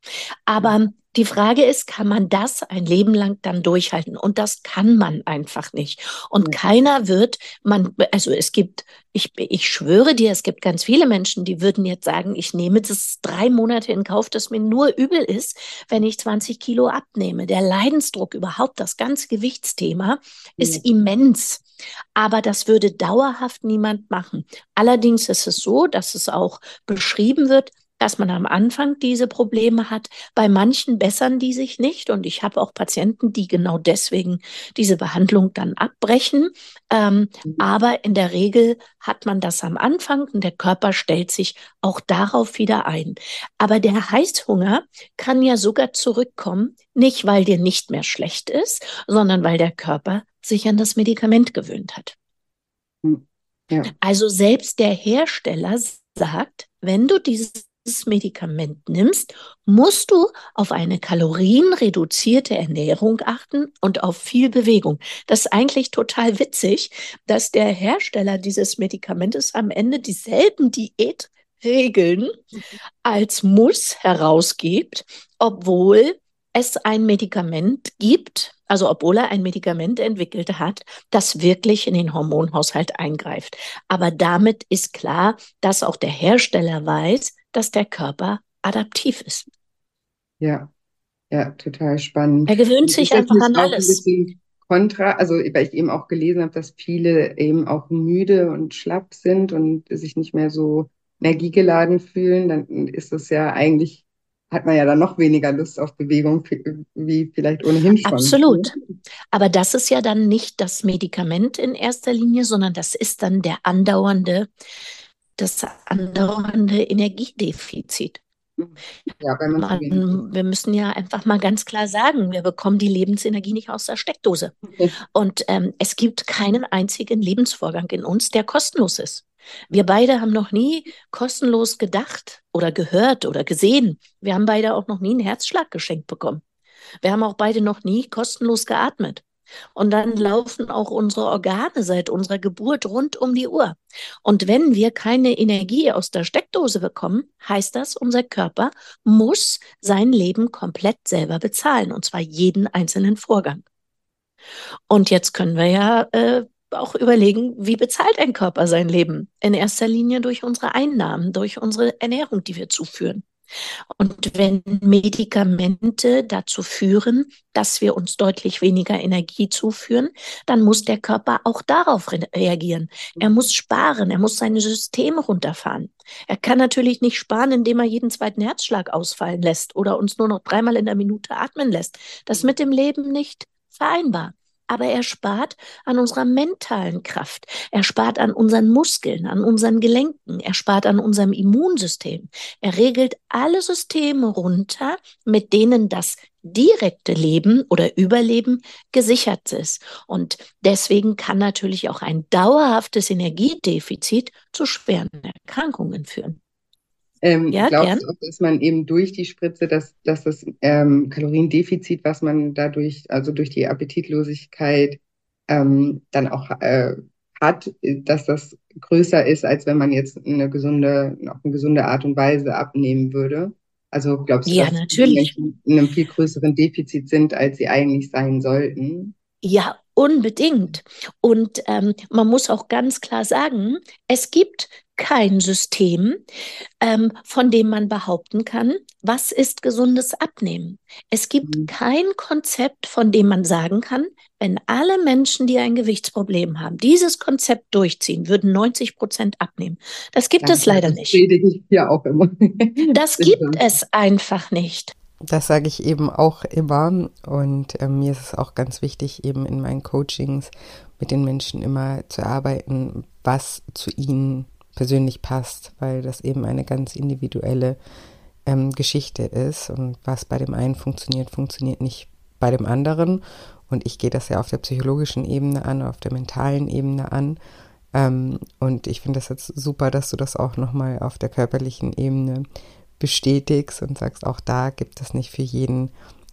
Aber die Frage ist, kann man das ein Leben lang dann durchhalten? Und das kann man einfach nicht. Und ja. keiner wird, man, also es gibt, ich, ich schwöre dir, es gibt ganz viele Menschen, die würden jetzt sagen, ich nehme das drei Monate in Kauf, dass mir nur übel ist, wenn ich 20 Kilo abnehme. Der Leidensdruck, überhaupt das ganze Gewichtsthema ist ja. immens. Aber das würde dauerhaft niemand machen. Allerdings ist es so, dass es auch beschrieben wird, dass man am Anfang diese Probleme hat. Bei manchen bessern die sich nicht. Und ich habe auch Patienten, die genau deswegen diese Behandlung dann abbrechen. Ähm, mhm. aber in der Regel hat man das am Anfang und der Körper stellt sich auch darauf wieder ein. Aber der Heißhunger kann ja sogar zurückkommen, nicht weil dir nicht mehr schlecht ist, sondern weil der Körper sich an das Medikament gewöhnt hat. Hm. Ja. Also selbst der Hersteller sagt, wenn du dieses dieses Medikament nimmst, musst du auf eine kalorienreduzierte Ernährung achten und auf viel Bewegung. Das ist eigentlich total witzig, dass der Hersteller dieses Medikamentes am Ende dieselben Diätregeln als Muss herausgibt, obwohl es ein Medikament gibt, also obwohl er ein Medikament entwickelt hat, das wirklich in den Hormonhaushalt eingreift. Aber damit ist klar, dass auch der Hersteller weiß, dass der Körper adaptiv ist. Ja, ja, total spannend. Er gewöhnt sich einfach an alles. Ein kontra, also weil ich eben auch gelesen habe, dass viele eben auch müde und schlapp sind und sich nicht mehr so energiegeladen fühlen, dann ist das ja eigentlich hat man ja dann noch weniger Lust auf Bewegung, wie vielleicht ohnehin schon. Absolut. Aber das ist ja dann nicht das Medikament in erster Linie, sondern das ist dann der andauernde das andauernde Energiedefizit. Ja, Man, wir müssen ja einfach mal ganz klar sagen, wir bekommen die Lebensenergie nicht aus der Steckdose. Und ähm, es gibt keinen einzigen Lebensvorgang in uns, der kostenlos ist. Wir beide haben noch nie kostenlos gedacht oder gehört oder gesehen. Wir haben beide auch noch nie einen Herzschlag geschenkt bekommen. Wir haben auch beide noch nie kostenlos geatmet. Und dann laufen auch unsere Organe seit unserer Geburt rund um die Uhr. Und wenn wir keine Energie aus der Steckdose bekommen, heißt das, unser Körper muss sein Leben komplett selber bezahlen, und zwar jeden einzelnen Vorgang. Und jetzt können wir ja äh, auch überlegen, wie bezahlt ein Körper sein Leben? In erster Linie durch unsere Einnahmen, durch unsere Ernährung, die wir zuführen. Und wenn Medikamente dazu führen, dass wir uns deutlich weniger Energie zuführen, dann muss der Körper auch darauf re reagieren. Er muss sparen, er muss seine Systeme runterfahren. Er kann natürlich nicht sparen, indem er jeden zweiten Herzschlag ausfallen lässt oder uns nur noch dreimal in der Minute atmen lässt. Das ist mit dem Leben nicht vereinbar aber er spart an unserer mentalen Kraft. Er spart an unseren Muskeln, an unseren Gelenken. Er spart an unserem Immunsystem. Er regelt alle Systeme runter, mit denen das direkte Leben oder Überleben gesichert ist. Und deswegen kann natürlich auch ein dauerhaftes Energiedefizit zu schweren Erkrankungen führen. Ähm, ja, glaubst du auch, dass man eben durch die Spritze, dass, dass das ähm, Kaloriendefizit, was man dadurch, also durch die Appetitlosigkeit ähm, dann auch äh, hat, dass das größer ist, als wenn man jetzt eine gesunde, auf eine gesunde Art und Weise abnehmen würde? Also glaubst du, ja, dass natürlich. Menschen in einem viel größeren Defizit sind, als sie eigentlich sein sollten? Ja, unbedingt. Und ähm, man muss auch ganz klar sagen, es gibt kein System, ähm, von dem man behaupten kann, was ist gesundes Abnehmen. Es gibt mhm. kein Konzept, von dem man sagen kann, wenn alle Menschen, die ein Gewichtsproblem haben, dieses Konzept durchziehen, würden 90 Prozent abnehmen. Das gibt ja, es leider nicht. Ich ja auch immer. das gibt es einfach nicht. Das sage ich eben auch immer und äh, mir ist es auch ganz wichtig, eben in meinen Coachings mit den Menschen immer zu arbeiten, was zu ihnen persönlich passt, weil das eben eine ganz individuelle ähm, Geschichte ist und was bei dem einen funktioniert, funktioniert nicht bei dem anderen. Und ich gehe das ja auf der psychologischen Ebene an, auf der mentalen Ebene an. Ähm, und ich finde das jetzt super, dass du das auch nochmal auf der körperlichen Ebene bestätigst und sagst, auch da gibt es nicht für jeden